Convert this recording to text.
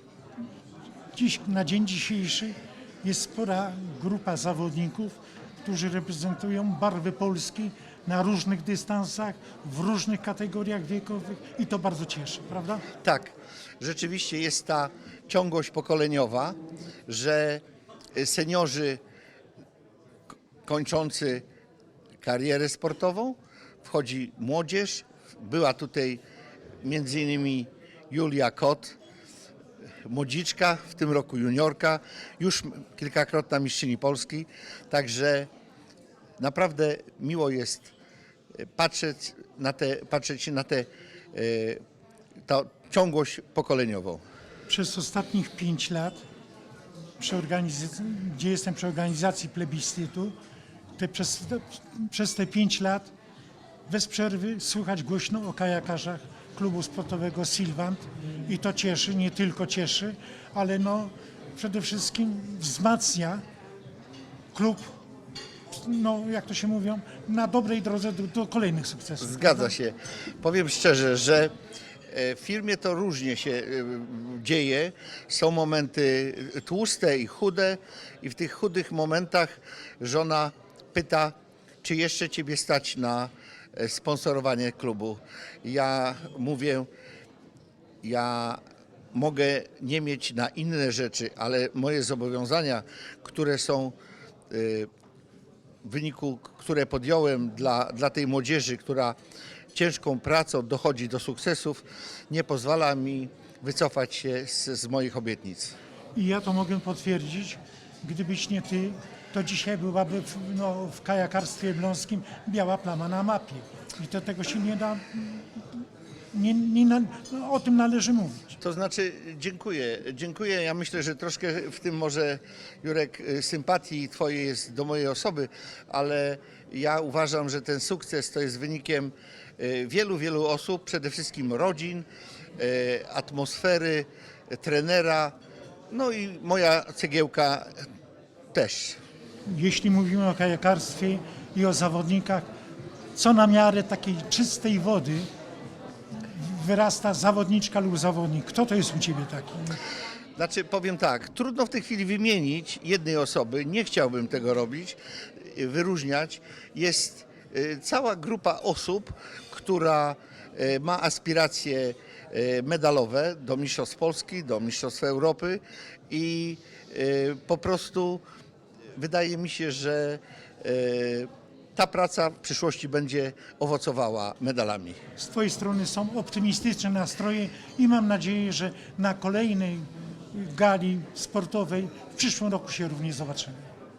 Dziś, na dzień dzisiejszy jest spora grupa zawodników, którzy reprezentują barwy Polski na różnych dystansach, w różnych kategoriach wiekowych i to bardzo cieszy, prawda? Tak, rzeczywiście jest ta ciągłość pokoleniowa, że seniorzy kończący karierę sportową, wchodzi młodzież. Była tutaj między innymi Julia Kot, młodziczka, w tym roku juniorka, już kilkakrotna mistrzyni Polski, także naprawdę miło jest e, patrzeć na te, patrzeć na tę e, ciągłość pokoleniową. Przez ostatnich pięć lat, przy gdzie jestem przy organizacji plebiscytu, te, przez, te, przez te pięć lat bez przerwy słychać głośno o kajakarzach klubu sportowego Silvant i to cieszy, nie tylko cieszy, ale no przede wszystkim wzmacnia klub, no jak to się mówią, na dobrej drodze do, do kolejnych sukcesów. Zgadza się. Powiem szczerze, że e, w firmie to różnie się e, dzieje. Są momenty tłuste i chude i w tych chudych momentach żona pyta, czy jeszcze ciebie stać na e, sponsorowanie klubu. Ja mówię, ja mogę nie mieć na inne rzeczy, ale moje zobowiązania, które są y, w wyniku, które podjąłem dla, dla tej młodzieży, która ciężką pracą dochodzi do sukcesów, nie pozwala mi wycofać się z, z moich obietnic. I ja to mogę potwierdzić. Gdybyś nie ty, to dzisiaj byłaby w, no, w kajakarstwie elbląskim biała plama na mapie. I to tego się nie da. Nie, nie, no, o tym należy mówić. To znaczy, dziękuję. Dziękuję. Ja myślę, że troszkę w tym może, Jurek, y, sympatii Twojej jest do mojej osoby, ale ja uważam, że ten sukces to jest wynikiem y, wielu, wielu osób, przede wszystkim rodzin, y, atmosfery, trenera, no i moja cegiełka też. Jeśli mówimy o kajakarstwie i o zawodnikach, co na miarę takiej czystej wody wyrasta zawodniczka lub zawodnik? Kto to jest u Ciebie taki? Znaczy, powiem tak, trudno w tej chwili wymienić jednej osoby, nie chciałbym tego robić, y, wyróżniać. Jest y, cała grupa osób, która y, ma aspiracje medalowe do Mistrzostw Polski, do Mistrzostw Europy i po prostu wydaje mi się, że e, ta praca w przyszłości będzie owocowała medalami. Z Twojej strony są optymistyczne nastroje i mam nadzieję, że na kolejnej gali sportowej w przyszłym roku się również zobaczymy.